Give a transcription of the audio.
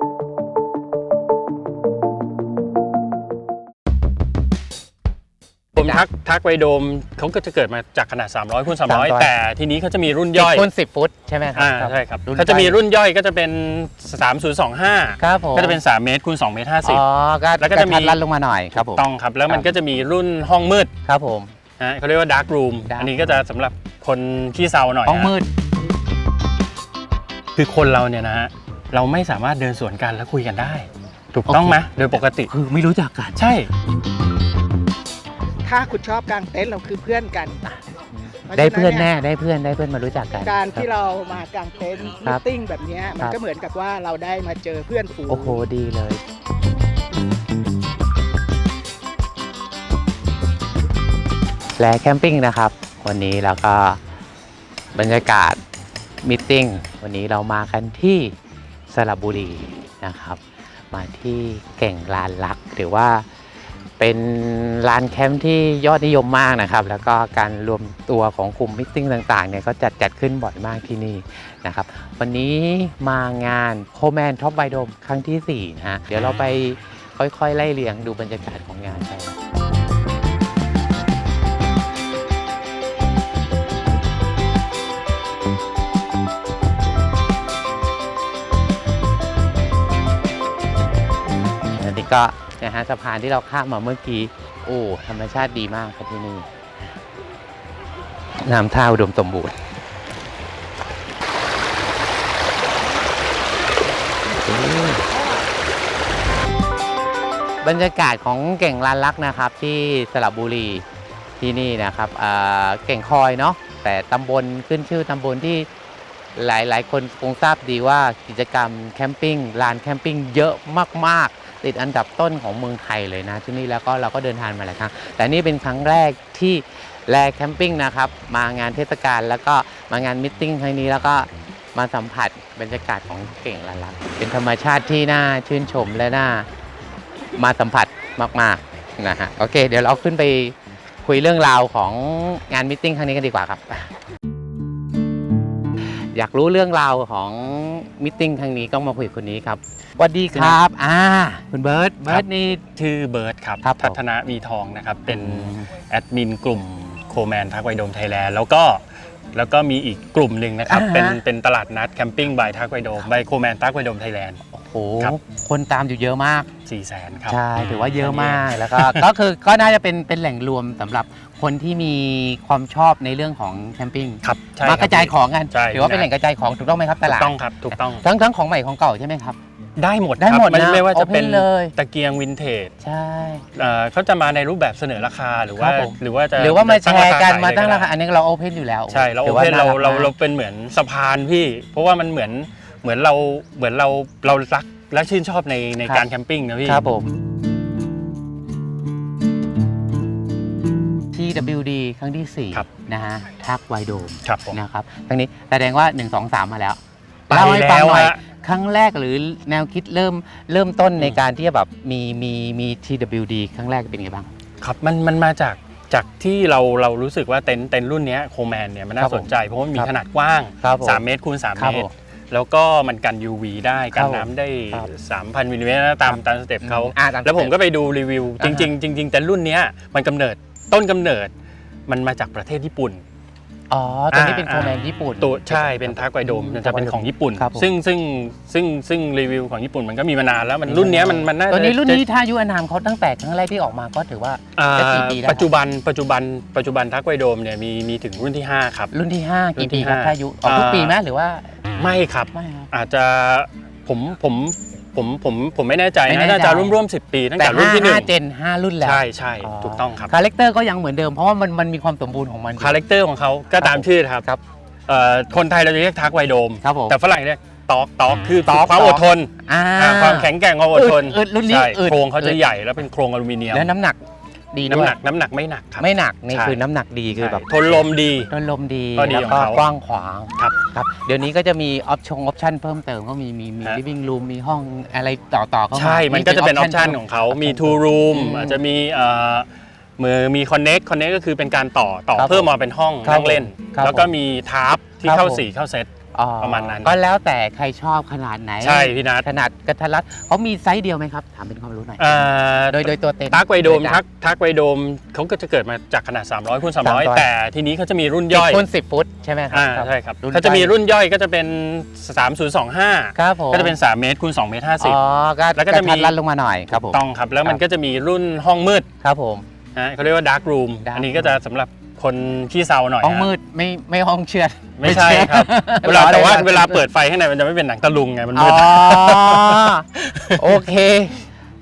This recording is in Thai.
ผมทักทักไวโดมเขาก็จะเกิดมาจากขนาด 300คูณ300 300แต่ทีนี้เขาจะมีรุ่นย่อยคูณสิบฟุตใช่ไหมครัอ่าใช่ครับรุ่นเขาจะมีย่อยรุ่นย่อยก็จะเป็น 3025ครับผมก็จะเป็น 3 เมตรคูณ2เมตรอ๋อ50ก็แล้วก็จะมีทัดลัดลงมาหน่อยครับผมต้องครับ แล้วมันครับก็จะมีรุ่นห้องมืดครับผมนะเขาเรียกว่า dark room dark อันนี้ก็จะสำหรับคนขี้เซาหน่อยห้องนะมืด คือคนเราเนี่ยนะฮะเราไม่สามารถเดินสวนกันแล้วคุยกันได้ ถูกต้องไหมโดยปกติคือไม่รู้จักกันใช่ ถ้าคุณชอบกางเต็นท์เราคือเพื่อนกันได้เพื่อนพราะฉะแน่ได้เพื่อนได้เพื่อนมารู้จักกันการที่คบ เรามากางเต็นท์ครัมิบทติ้งแบบเนี้ยมันครับ ก็เหมือนกับว่าเราได้มาเจอเพื่อนฝูง โอ้โหดีเลย และแคมปิ้งนะครับ วันนี้แล้วก็บรรยากาศมิทติ้งวันนี้เรามากันที่สระบุรีนะครับ มาที่เก่งลานลักหรือว่า เป็นลานแคมป์ที่ยอดนิยมมากนะครับ แล้วก็การรวมตัวของกลุ่มมิทติ้งต่างๆเนี่ยก็จัดจัดขึ้นบ่อยมากที่นี่นะครับ วันนี้มางานโคแมนท็อปไบโดมครั้งที่4นะฮะเดี๋ยวเราไปค่อยๆ ไล่เรียงดูบรรยากาศของงานไป ก็นะฮะสะพานที่เราข้ามมาเมื่อกี้ โอ้ ธรรมชาติดีมากครับที่นี่ น้ำท่าอุดมสมบูรณ์บรรยากาศของเก่งลานลักนะครับ ที่สระบุรีที่นี่นะครับเก่งคอยเนาะแต่ตำบลขึ้นชื่อตำบลที่หลาย ๆ คนคงทราบดีว่ากิจกรรมแคมปิ้งลานแคมปิ้งเยอะมาก ๆ ติดอันดับต้นของเมืองไทยเลยนะ ที่นี่แล้วก็เราก็เดินทางมาหลายครั้งแต่นี่เป็นครั้งแรกที่แลแคมปิ้งนะครับ มางานเทศกาลแล้วก็มางานมิทติ้งครั้งนี้แล้วก็มาสัมผัสบรรยากาศของเก่งลานลักเป็นธรรมชาติที่น่าชื่นชมและน่ามาสัมผัสมากๆนะฮะโอเค เดี๋ยวเราขึ้นไปคุยเรื่องราวของงานมิทติ้งครั้งนี้กันดีกว่าครับ อยากรู้เรื่องราวของมิทติ้งครั้งนี้ก็มาคุยกับคนนี้ครับสวัสดีครับอ่าคุณเบิร์ตเบิร์ตนี่ ชื่อเบิร์ดครับครับผม พัฒนามีทองนะครับ เป็นอืมแอดมินกลุ่มโคแมนทักไวโดมไทยแลนด์แล้วก็แล้วก็มีอีกกลุ่มหนึ่งนะครับ อ่าฮะเป็นเป็นตลาดนัดแคมปิ้งบายทักไวโดมบายโคแมนทักไวโดมไทยแลนด์ โอ้โหครับ คนตามอยู่เยอะมาก4 0 0แสนครับ ใช่ถือว่าเยอะมากแล้วก็ ก็คือก็น่าจะเป็นเป็นแหล่งรวมสำหรับคนที่มีความชอบในเรื่องของแคมปิ้งครับใช่มากระจายของกันใช่ถือว่าเป็นแหล่งกระจายของถูกต้องไหมครับตถูลากดต้องครับถูกต้องทั้งทั้งของใหม่ของเก่าใช่ไหมครับ ได้หมดได้ครับหมดไม่นะไม่ว่าจะเป็น open เลย ตะเกียงวินเทจใช่ เอ่อเขาจะมาในรูปแบบเสนอราคาหรือว่าครับผม หรือว่าจะหรือว่ามาแชร์กันมาตั้งราคาขยอันนี้เราโอเพนอยู่แล้วใช่เราถืโออว่เพนเรากเรามก เราเป็นเหมือนสะพานพี่ เพราะว่ามันเหมือน เหมือนเราเหมือนเราเรารักและชื่นชอบในในครับ การแคมปิ้งนะพี่ ครับผม TWD ครั้งที่ ครับ 4 นะฮะทักไวโดมครับผม นะครับทั้งนี้แสดงว่า 1 2 3 มาแล้วไปเล่าให้ฟังหน่อย แล้วฮะครั้งแรกหรือแนวคิดเริ่มเริ่มต้นในการที่จะแบบมีมีมี TWD ครั้งแรกเป็นไงบ้าง ครับมันมันมาจากจากที่เราเรารู้สึกว่าเต็นท์เต็นท์รุ่นเนี้โคแมนเนี่ยมันครัน่าบผมสนใจเพราะว่ามันมีครับขนาดกว้าง ครับผม3 เมตรคูณ3ครัเมบตผรม แล้วก็มันกัน UV ได้ กันครับผมน้ำได้ ครับ3,000มิลลิเมตรนะตามครับตามสเต็ปเขาอ่าตามแล้วผมสเต็ปก็ไปดูรีวิว จอ่าฮะริง ๆ จริง ๆ แต่รุ่นเนี้ยมันกำเนิดต้นกำเนิดมันมาจากประเทศญี่ปุ่น อ๋อ ตัวนี้เป็นอ่าโคแมนญี่ปุ่น ตัวใช่เป็นทักไวโดมมันจะเป็นของญี่ปุ่น ครับผม ซึ่งซึ่งซึ่งซึ่งรีวิวของญี่ปุ่นมันก็มีมานานแล้วมันรุ่นเนี้ยมันมันน่าจะตัวนี้รุ่นนี้ถ้าอายุอานามเขาตั้งแต่ครั้งแรกที่ออกมาก็ถือว่าอ่าจะกี่ปีแล้วปัจจุบันปัจจุบันปัจจุบันทักไวโดมเนี่ยมีมีถึงรุ่นที่ 5 ครับ รุ่นที่ 5 รุ่กี่นที่ปีครับห้า ถ้าอายุออกทุกอ่าปีไหมหรือว่าไม่ครับ ไม่ครับอาจจะผมผม ผมผมผมไม่แน่ใจไม่แน่นะใจ น่าจะร่วมร่วมสิปีตั้งแต่แต่รุ่นที่หนึ่ง5เจน5รุ่นแล้วใช่ใช่ถูกต้องครับคาแรคเตอร์ก็ยังเหมือนเดิมเพราะว่ามันมันมีความสมบูรณ์ของมันอยู่ คาแรคเตอร์ของเขาก็ตามชื่อครับครับ เอ่อคนไทยเราจะเรียกทักไวโดม ครับผม แต่ฝรั่งเรียกตอกตอกคือตอกความตอก อดทนอ่า อ่าความแข็งแกร่งความอดทนอึดอึดรุ่นนี้ใช่อึด โครงเขาอึจะดใหญ่แล้วเป็นโครงอลูมิเนียม แล้วน้ำหนัก ดีด้น้ำวยหนักน้ำหนักไม่หนักครับ ไม่หนักนี่ใช่ คือน้ำหนักดีคือแบบใช่ทนลมดีต้นลมดีข้อดีแล้วของก็เขากว้างขวางครับ ครับ เดี๋ยวนี้ก็จะมีออปชงออปชั่นเพิ่มเติมก็มีมีมีฮะ living room มีห้องอะไรต่อต่อเข้ามา ใช่ มันก็จะเป็นออปชันพิ่มของเขา มี option two room อืมอาจจะมีเอ่อมือมีคอนเน็กคอนเน็กก็คือเป็นการต่อต่อครับเพิ่มมาเป็นห้องครับนั่งเล่น ครับแล้วก็มีทาร์ปที่ครับเข้าผม สีเข้าเซต อ๋อประมาณนั้นก็แล้วแต่ใครชอบขนาดไหนใช่พี่นัทขนาดกระทัดรัดเขามีไซส์เดียวไหมครับถามเป็นความรู้หน่อยอ่าโดยโดยตัวเต็มทักไวโดมโดยทักทักไวโดมเขาก็จะเกิดมาจากขนาด 300คูณ300 300แต่ทีนี้เขาจะมีรุ่นสิบย่อยคูณสิบฟุตใช่ไหมครัอ่าใช่ครับรุ่นเขาจะมีย่อยรุ่นย่อยก็จะเป็น 3025ครับผมก็จะเป็น 3 เมตรคูณ2เมตรอ๋อ50ก็แล้วก็จะมีรทัดรัดลงมาหน่อยครับผมต้องครับแล้วมันครับก็จะมีรุ่นห้องมืดครับผมนะเขาเรียกว่าดาร์กรูม dark อันนี้ก็จะสำหรับ คนขี้เซาหน่อยห้องฮะมืดไม่ไม่ห้องเชือด ไม่ใช่ครับ เวลาแต่ว่าเวลาเปิดไฟข้างในมันจะไม่เป็นหนังตะลุงไงมันอ๋มือดโอเค